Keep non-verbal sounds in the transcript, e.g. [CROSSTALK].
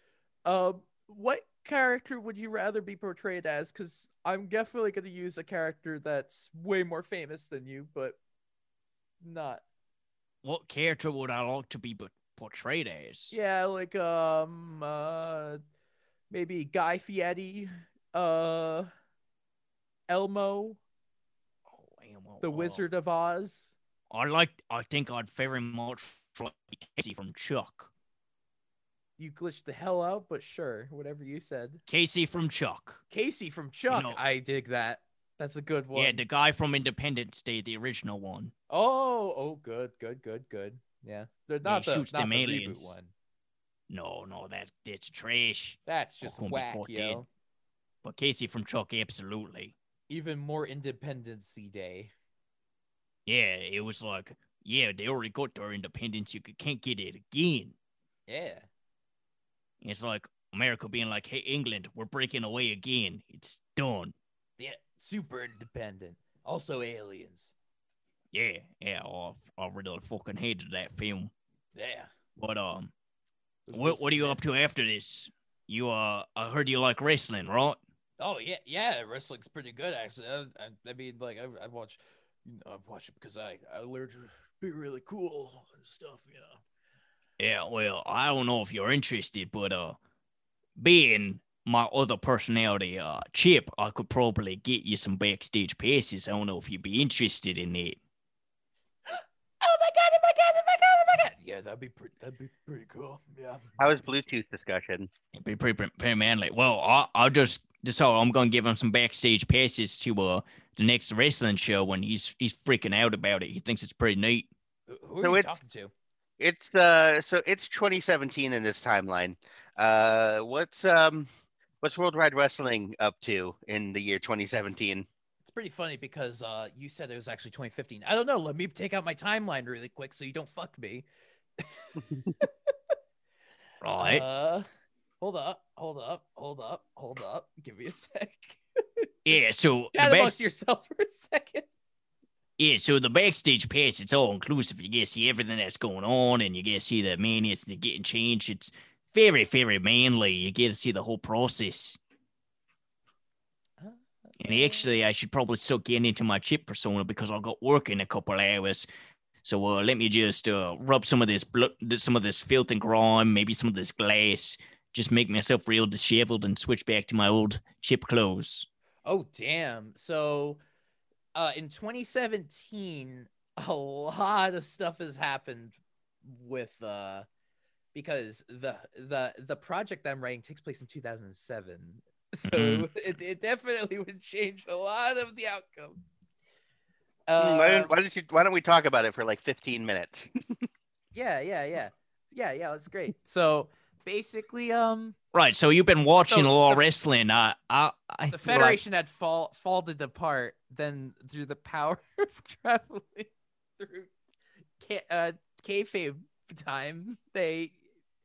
uh, what character would you rather be portrayed as? Because I'm definitely going to use a character that's way more famous than you, but not. What character would I like to be but portrayed as? Yeah, like um, uh, maybe Guy Fieri, uh, Elmo, Oh, Elmo, the oh. Wizard of Oz. I like. I think I'd very much like Casey from Chuck. You glitched the hell out, but sure, whatever you said. Casey from Chuck. Casey from Chuck. know- I dig that. That's a good one. Yeah, the guy from Independence Day, the original one. oh, oh, good, good, good, good. Yeah, they're not the, shoots not them the aliens. reboot one. No, no, that that's trash. That's just gonna be whack, caught yo. dead. But Casey from Chuck, absolutely. Even more Independence Day. Yeah, it was like, yeah, they already got their independence. You c- can't get it again. Yeah. It's like America being like, hey, England, we're breaking away again. It's done. Yeah. Super independent. Also aliens. Yeah, yeah. I, I really fucking hated that film. Yeah. But um, Those what Will what are you Smith- up to after this? You uh, I heard you like wrestling, right? Oh yeah, yeah. Wrestling's pretty good actually. I, I, I mean, like I, I watch, I watch it because I I learned to be really cool and stuff. You know. Yeah. Well, I don't know if you're interested, but uh, being my other personality, uh, Chip, I could probably get you some backstage passes. I don't know if you'd be interested in it. Oh my god! Oh my god! Oh my god! Oh my god! Yeah, that'd be pretty. That'd be pretty cool. Yeah. How is Bluetooth discussion? It'd be pretty, pretty, pretty manly. Well, I, I'll just decide I'm gonna give him some backstage passes to uh the next wrestling show when he's he's freaking out about it. He thinks it's pretty neat. Who- Who are So you it's- talking to? It's uh, so it's 2017 in this timeline. Uh, what's um, what's Worldwide Wrestling up to in the year 2017? It's pretty funny because uh, you said it was actually 2015. I don't know. Let me take out my timeline really quick so you don't fuck me. Right. Uh, hold up! Hold up! Hold up! Hold up! Give me a sec. yeah, so the Chat amongst backst- yourselves [LAUGHS] for a second. yeah, so the backstage pass, it's all inclusive. You get to see everything that's going on and you get to see the manias that getting changed. It's very, very manly. You get to see the whole process. And actually, I should probably still get into my chip persona because I got work in a couple hours. So uh, let me just uh, rub some of this blood, some of this filth and grime, maybe some of this glass. Just make myself real disheveled and switch back to my old chip clothes. Oh damn. So uh in 2017 [LAUGHS] a lot of stuff has happened with uh because the the the project I'm writing takes place in 2007. [LAUGHS] So Mhm. it, it definitely would change a lot of the outcome. Uh, why, don't, why don't you? Why don't we talk about it for like 15 minutes? yeah, yeah, yeah, yeah, yeah. That's great. So basically, um, Right. So you've been watching So a lot the- of wrestling. I, I, I the feel like- Federation had fall folded apart. Then through the power [LAUGHS] of traveling through ca- uh, kayfabe time, they